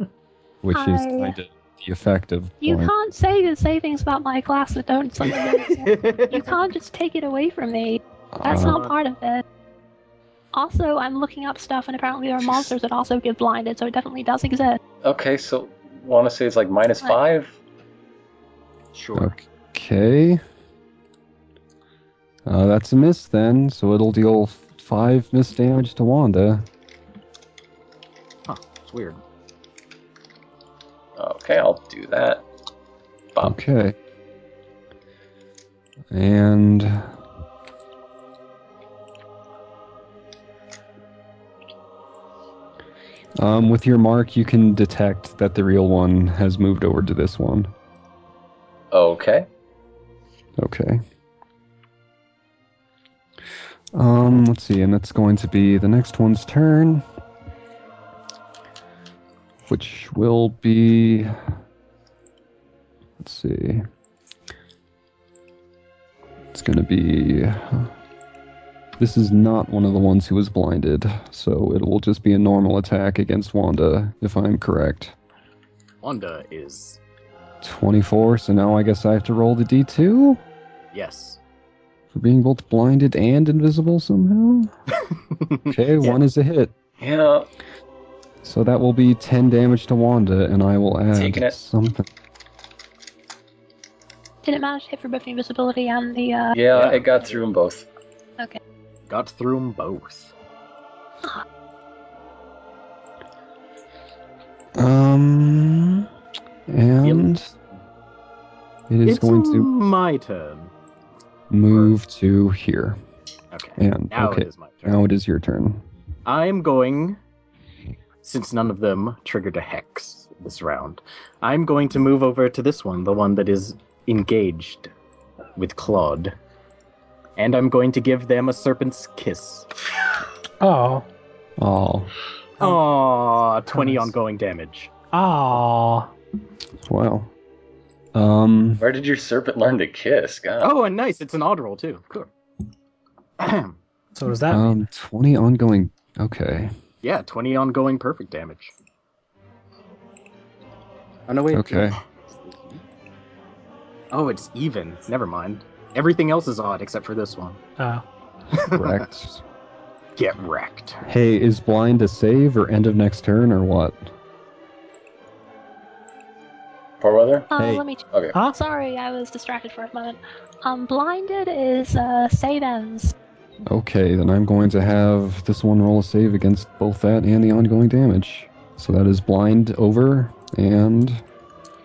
which is I- kind of the effect of. you blind- can't say to say things about my class that don't. something that is- you can't just take it away from me. That's Uh, not part of it. Also, I'm looking up stuff, and apparently there are monsters that also give blinded, so it definitely does exist. Okay, so want to say it's like minus What? five? sure. Okay. Uh, that's a miss then, so it'll deal f- five miss damage to Wanda. It's weird. Okay, I'll do that. Bop. Okay. And um, with your mark, you can detect that the real one has moved over to this one. Okay. Okay. Um, let's see, and that's going to be the next one's turn, which will be. Let's see. It's going to be. This is not one of the ones who was blinded, so it will just be a normal attack against Wanda, if I'm correct. Wanda is 24, so now I guess I have to roll the d2? yes. For being both blinded and invisible somehow? Okay, one is a hit. Yeah. So that will be 10 damage to Wanda, and I will add Taking it. something. Did it manage to hit for both the invisibility and the? Uh, Yeah, Yeah. it got through them both. Got through 'em both. Um, and it is it's going to my turn. move to here. Okay. And Now okay, it is my turn. now it is your turn. I'm going, since none of them triggered a hex this round, I'm going to move over to this one, the one that is engaged with Claude. And I'm going to give them a serpent's kiss. Oh, Oh, Aww, 20 Nice. ongoing damage. ah, wow. Um, Where did your serpent learn to kiss? God. Oh, and nice, it's an odd roll too. Cool. so what does that mean? um, twenty ongoing. Okay, yeah, 20 ongoing perfect damage. Oh, no, wait. okay. Oh, it's even. Never mind. Everything else is odd except for this one. Oh, Correct. Get Hmm. wrecked. hey, is blind a save or end of next turn or what? Poor weather? Uh, Hey. Let me. Ch- Okay. huh? Sorry, I was distracted for a moment. Um, blinded is uh, save ends. Okay, then I'm going to have this one roll a save against both that and the ongoing damage. So that is blind over and